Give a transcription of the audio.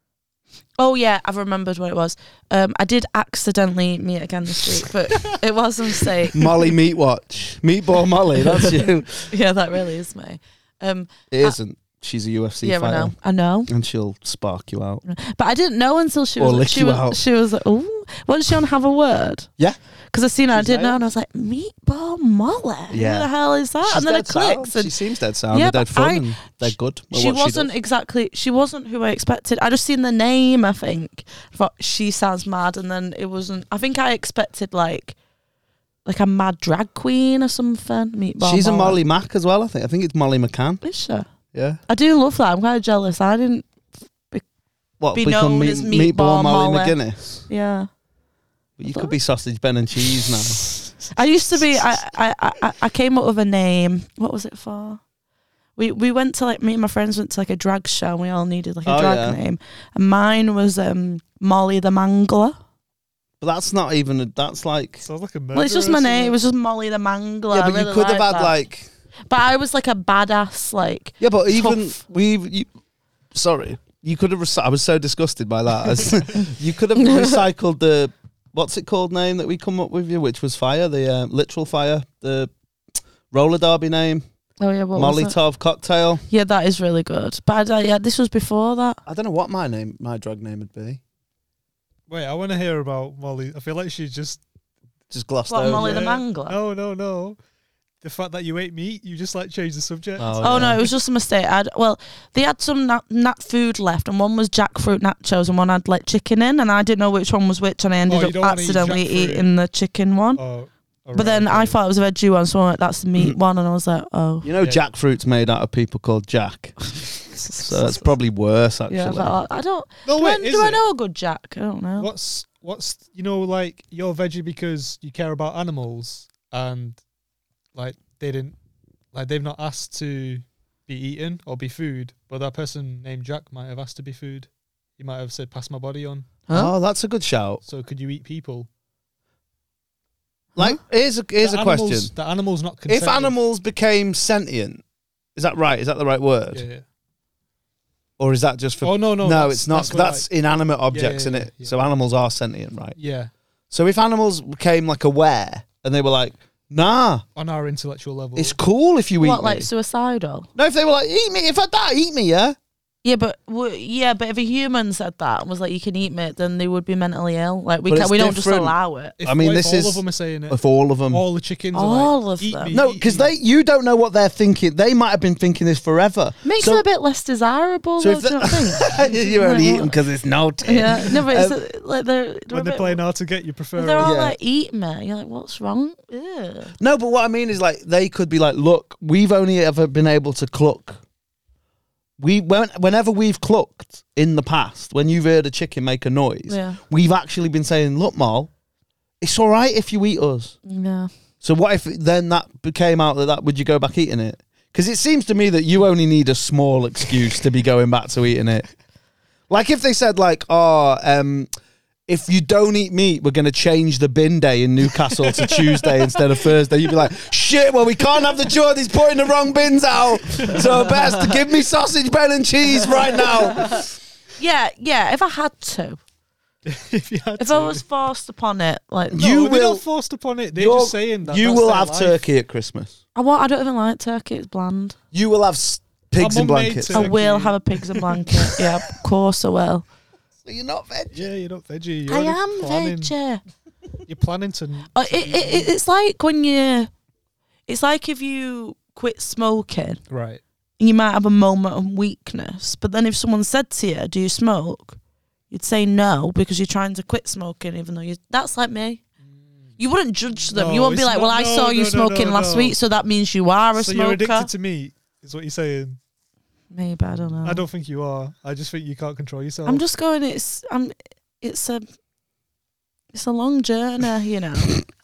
Oh yeah, I've remembered what it was. Um, I did accidentally meet again this week, but it was a mistake. Molly Meat Watch. Meatball Molly, that's you. Yeah, that really is me. Um, It isn't. She's a UFC yeah, I fighter. know. I know. And she'll spark you out. But I didn't know until she Or was lick she you was out. she was like, "Oh, wasn't she on Have a Word?" Yeah. because I seen her, I She's didn't know, out. and I was like, "Meatball Molly, Yeah. who the hell is that?" She's Ah, and then it dead sound. clicks, she and seems dead sound. Yeah, they're dead but fun I- and they're good. at she what does. wasn't exactly she wasn't who I expected. I just seen the name, I think. I thought she sounds mad and then it wasn't I think I expected like like a mad drag queen or something. Meatball. She's a Molly. Molly Mac as well, I think. I think it's Molly McCann. Is she? Yeah. I do love that. I'm kinda jealous. I didn't What Be become known meat, as Molly Meatball Molly. McGuinness? yeah. But you could be sausage Ben and cheese now. I used to be. I, I, I- I, I came up with a name. What was it for? We we went to like me and my friends went to like a drag show. and We all needed like a Oh, drag yeah. name, and mine was um Molly the Mangler. But that's not even a, that's like Sounds like a murder. Well, it's just my name. It was just Molly the Mangler. Yeah, I but you really could have had liked that. like But I was like a badass. Like Yeah, but even Tough. we, you, sorry, you could have. Reci- I was so disgusted by that. As, you could have recycled the what's it called name that we come up with you, which was fire, the uh, literal fire, the roller derby name, oh yeah, what Molly was it? Molotov cocktail. Yeah, that is really good. But I, don't- yeah, this was before that. I don't know what my name, my drug name would be. Wait, I want to hear about Molly. I feel like she just. Just glossed What over. Molly it. the Yeah. Mangler. No, no, no. The fact that you ate meat, you just like changed the subject. Oh yeah. no, it was just a mistake. I'd, well, they had some nat, nat food left, and one was jackfruit nachos, and one had like chicken in, and I didn't know which one was which, and I Oh, ended you up don't wanna eat accidentally jackfruit. eating the chicken one. Oh, but then I thought it was a veggie one, so I'm like, that's the Mm. meat one, and I was like, oh, You know, Yeah. jackfruit's made out of people called Jack, so that's probably worse actually. Oh, yeah. But I I don't. No, do wait, I, is do I it? know a good Jack? I don't know. What's what's you know like you're veggie because you care about animals and like they didn't like they've not asked to be eaten or be food, but that person named Jack might have asked to be food. He might have said, "Pass my body on." Oh, that's a good shout. So could you eat people? Like, here's a here's the a animals, question. The animal's not if consenting. animals became sentient, is that right? Is that the right word, Yeah, yeah. or is that just for? Oh no, no, that's- it's not. That's, That's, what, inanimate objects, yeah, in yeah, it? yeah. So animals are sentient, right? like, yeah, So if animals became like aware and they were like, "Nah, on our intellectual level. it's cool if you eat what, me." like suicidal? no, if they were like, "Eat me if I die, eat me," yeah. Yeah, but w- yeah, but if a human said that and was like, "You can eat meat," then they would be mentally ill. Like we But can, it's we don't just different. allow it. If, I mean, if this all is of them are saying it. If all of them. all the chickens. All are like, of "Eat them." me, no, eat because me." they you don't know what they're thinking. They might have been thinking this forever. Makes So- them a bit less desirable, So though, if do you not think? you only eat them because it's naughty. Yeah, no, but it's uh, like they're, they're, a when they're bit- playing hard to get, you prefer. they're it. all Yeah. like, "Eat me." You're like, "What's wrong?" Ew. No, but what I mean is like they could be like, look, we've only ever been able to cluck. We when, whenever we've clucked in the past, when you've heard a chicken make a noise, Yeah. we've actually been saying, look, Mal, it's all right if you eat us. No. So what if then that became out that that would you go back eating it? Because it seems to me that you only need a small excuse to be going back to eating it. Like if they said like, oh, um, if you don't eat meat, we're going to change the bin day in Newcastle to Tuesday instead of Thursday. You'd be like, shit, well, we can't have the Geordies putting the wrong bins out. So best to give me sausage, bell and cheese right now. Yeah, yeah. If I had to, if you had if to. I was forced upon it, like You- you they're will- not forced upon it. They're You're- just saying that. you that's will their have life. turkey at Christmas. I want. I don't even like turkey. It's bland. You will have s- pigs My in mum made blankets. I will Turkey. have a pigs and blanket. yeah, of course I will. You're not veg. Yeah, you're not veggie. You're I only am planning, veggie. You're planning to. Uh, it, it, it, it's like when you, it's like if you quit smoking, Right. you might have a moment of weakness. But then if someone said to you, "Do you smoke?" You'd say no because you're trying to quit smoking, even though you. That's like me. You wouldn't judge them. you No, won't be it's like, not- "Well, I no, saw no, you no, smoking no, last no. week, so that means you are a So you're smoker." addicted to meat, is what you're saying. Maybe I don't know. I don't think you are. I just think you can't control yourself. I'm just going. It's I'm. It's a. It's a long journey, you know.